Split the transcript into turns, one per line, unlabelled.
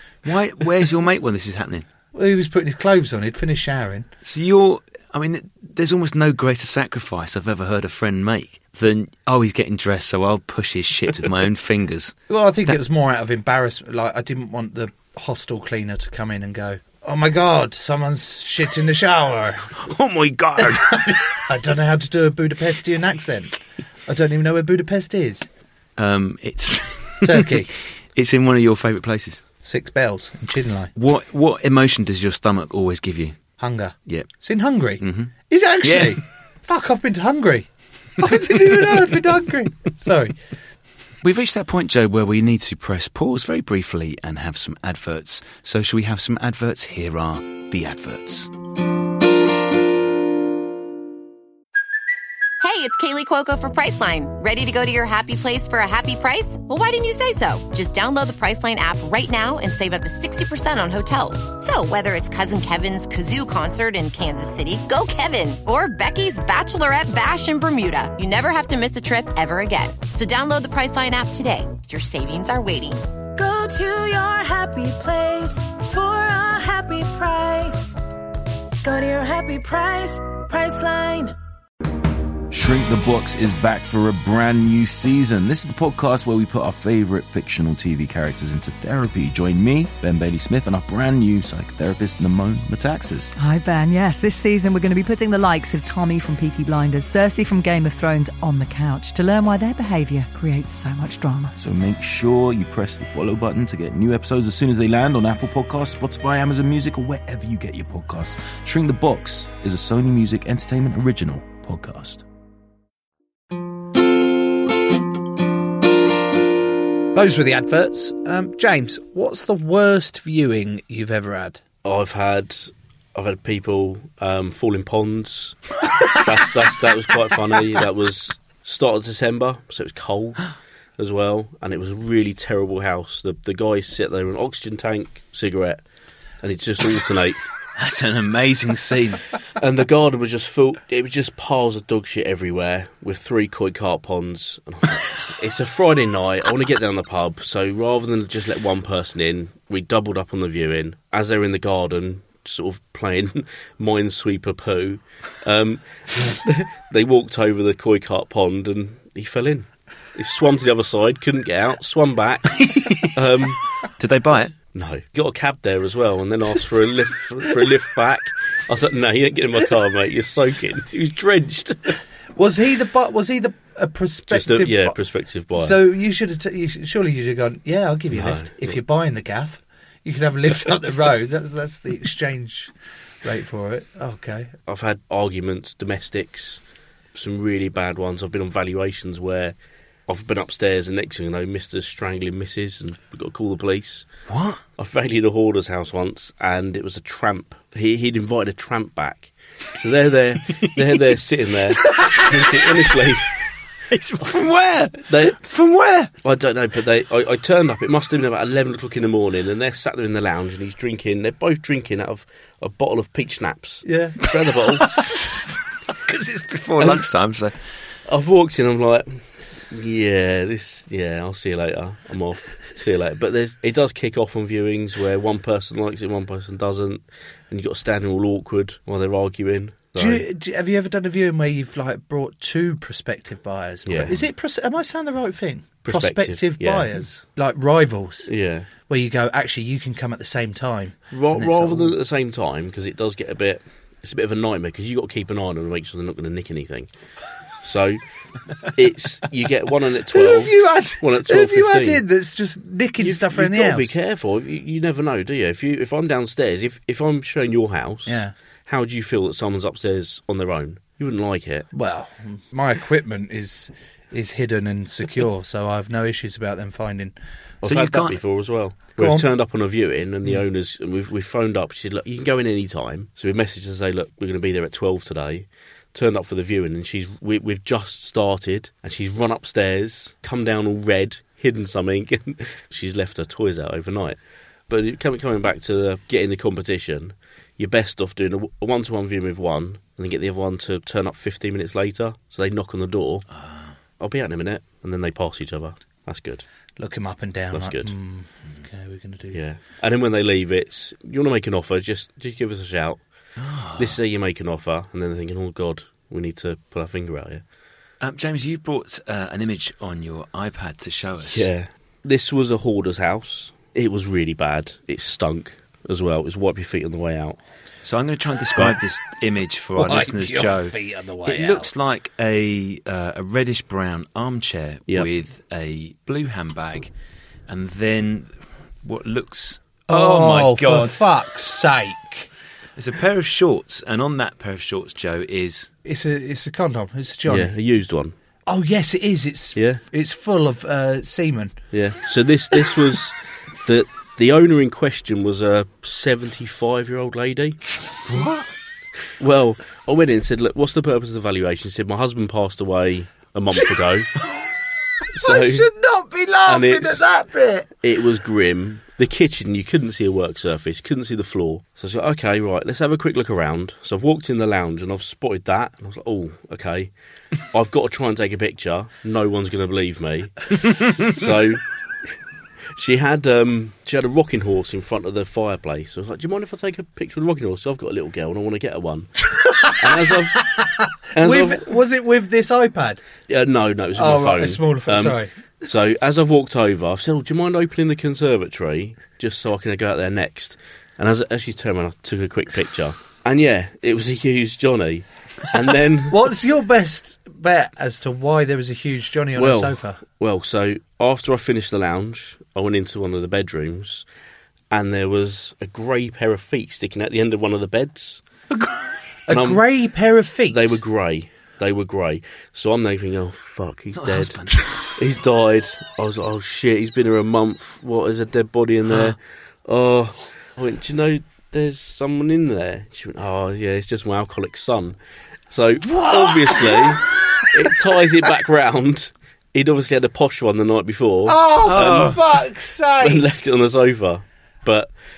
Why? Where's your mate when this is happening?
Well, he was putting his clothes on. He'd finished showering.
So you're. I mean, th- there's almost no greater sacrifice I've ever heard a friend make than oh, he's getting dressed, so I'll push his shit with my own fingers.
Well, I think it was more out of embarrassment. Like I didn't want the hostel cleaner to come in and go, "Oh my god, someone's shit in the shower."
Oh my god!
I don't know how to do a Budapestian accent. I don't even know where Budapest is.
um, it's
Turkey,
it's in one of your favourite places.
six bells, and Chinlai,
What what emotion does your stomach always give you?
hunger.
Yep.
It's in Hungary. Is it actually?
Yeah.
Fuck! I've been to Hungary. I didn't even know I'd been to Hungary. Sorry.
We've reached that point, Joe, where we need to press pause very briefly and have some adverts. So, shall we have some adverts? Here are the adverts.
Hey, it's Kaylee Cuoco for Priceline. Ready to go to your happy place for a happy price? Well, why didn't you say so? Just download the Priceline app right now and save up to 60% on hotels. So, whether it's Cousin Kevin's Kazoo concert in Kansas City, go Kevin, or Becky's Bachelorette Bash in Bermuda, you never have to miss a trip ever again. So, download the Priceline app today. Your savings are waiting.
Go to your happy place for a happy price. Go to your happy price, Priceline.
Shrink the Box is back for a brand new season. This is the podcast where we put our favorite fictional TV characters into therapy. Join me, Ben Bailey Smith, and our brand new psychotherapist, Namone Metaxas.
Hi, Ben. Yes, this season we're going to be putting the likes of Tommy from Peaky Blinders, Cersei from Game of Thrones on the couch to learn why their behaviour creates so much drama.
So make sure you press the follow button to get new episodes as soon as they land on Apple Podcasts, Spotify, Amazon Music, or wherever you get your podcasts. Shrink the Box is a Sony Music Entertainment Original podcast.
Those were the adverts. Um, James, what's the worst viewing you've ever had?
I've had I've had people um, fall in ponds. that's, that's, that was quite funny. That was start of December, so it was cold as well, and it was a really terrible house. The the guy sat there with an oxygen tank, cigarette, and it just alternate.
That's an amazing scene.
And the garden was just full. It was just piles of dog shit everywhere with three koi carp ponds. And I was like, it's a Friday night. I want to get down the pub. So rather than just let one person in, we doubled up on the viewing. As they're in the garden, sort of playing Minesweeper poo, um, they walked over the koi carp pond and he fell in. He swam to the other side, couldn't get out, swam back. Um,
Did they buy it?
no, got a cab there as well, and then asked for a lift for, for a lift back. I was like, "No, you ain't getting in my car, mate. You're soaking." He was drenched.
Was he the bu- was he the a
Just
prospective?
a, yeah,
bu-
prospective buyer.
So you should have t- you should, surely you'd have gone. Yeah, I'll give you
No.
a lift if you're buying the gaff. You could have a lift up the road. That's that's the exchange rate for it. Okay.
I've had arguments, domestics, some really bad ones. I've been on valuations where I've been upstairs and next thing you know, Mister's strangling Mrs. and we've got to call the police.
What?
I valued a hoarder's house once and it was a tramp. He, he'd invited a tramp back. So they're there, they're there sitting there. Honestly,
It's from where?
they,
From where?
I don't know, but they I, I turned up. It must have been about eleven o'clock in the morning, and they're sat there in the lounge, and he's drinking. They're both drinking out of a bottle of peach schnapps.
Yeah.
Grab the bottle.
Because it's before
And-
lunchtime, so
I've walked in. I'm like, yeah, this. Yeah, I'll see you later. I'm off. See you later. But there's it does kick off on viewings where one person likes it, one person doesn't, and you've got to stand all awkward while they're arguing. So,
Do you, do, have you ever done a viewing where you've like brought two prospective buyers?
Yeah.
Is it? pros- Am I saying the right thing?
Prospective, yeah.
buyers, like rivals,
yeah.
where you go. Actually, you can come at the same time.
Ra-
And it's
rather
like,
than at the same time, because it does get a bit. It's a bit of a nightmare because you got to keep an eye on them and make sure they're not going to nick anything. So it's you get one on at
Who
twelve.
have you had?
One at
who have you had
12:15.
in that's just nicking
You've-
stuff around
you've
the
got to
house?
be careful. You, you never know, do you? If you if I'm downstairs, if if I'm showing your house,
Yeah.
How do you feel that someone's upstairs on their own? You wouldn't like it.
Well, my equipment is is hidden and secure, so I have no issues about them finding.
I've
So you
had that
can't- Mm.
before as well.
Go
We've
on.
turned up on a viewing, and the owners and we've we've phoned up. She said, "Look, you can go in any time." So we messaged her and say, "Look, we're going to be there at twelve today." Turned up for the viewing, and she's we, we've just started, and she's run upstairs, come down all red, hidden something, and she's left her toys out overnight. But it- coming coming back to the, getting the competition, you're best off doing a- a one to one viewing with one, and then get the other one to turn up fifteen minutes later. So they knock on the door.
Ah.
I'll be out in a minute, and then they pass each other. That's good.
Look him up and down.
That's
like,
good.
"Hmm, okay, we're going to do.
Yeah. And then when they leave, it's you want to make an offer, just just give us a shout. this is how you make an offer, and then they're thinking, oh god, we need to pull our finger out here.
um, James, you've brought uh, an image on your iPad to show us.
This was a hoarder's house. It was really bad. It stunk as well. It was wipe your feet on the way out.
So I'm going to try and describe this image for our
Wipe
listeners,
your
Joe.
feet on the way
it
out.
looks like a uh, a reddish brown armchair
Yep.
with a blue handbag, and then what looks
Oh,
my god,
For fuck's sake!
it's a pair of shorts, and on that pair of shorts, Joe is
It's a it's a condom. It's a Johnny.
Yeah, a used one.
Oh yes, it is. It's
Yeah.
It's full of uh, semen.
Yeah. So this this was the the owner in question was a seventy five year old lady.
what?
Well, I went in and said, Look, what's the purpose of the valuation? She said, My husband passed away a month ago. so
not be
it's-
that bit.
It was grim. The kitchen, you couldn't see a work surface, couldn't see the floor. So I was like, okay, right, let's have a quick look around. So I've walked in the lounge and I've spotted that. And I was like, oh, okay. I've got to try and take a picture. No one's going to believe me. so she had um, she had a rocking horse in front of the fireplace. I was like, do you mind if I take a picture of the rocking horse? I've got a little girl and I want to get her one. and as I've, as I've-
With, was it with this iPad?
uh, no, no, it was on
Oh, right,
my phone. Um,
a smaller phone, sorry.
So as I've walked over, I've said, oh, "Do you mind opening the conservatory just so I can go out there next?" And as as she turned, around, I took a quick picture, and yeah, it was a huge Johnny. And then,
What's your best bet as to why there was a huge Johnny on a
well,
sofa?
well, so after I finished the lounge, I went into one of the bedrooms, and there was a grey pair of feet sticking out the end of one of the beds.
A
um,
grey pair of feet.
They were grey. They were grey. So I'm thinking, oh fuck, he's dead. he's died. I was like, oh shit, he's been here a month. What is a dead body in there? oh, I went. Do you know there's someone in there? She went, oh yeah, it's just my alcoholic son. So obviously, it ties it back round. He'd obviously had a posh one the night before.
Oh,
Um,
for fuck's sake!
and left it on the sofa. But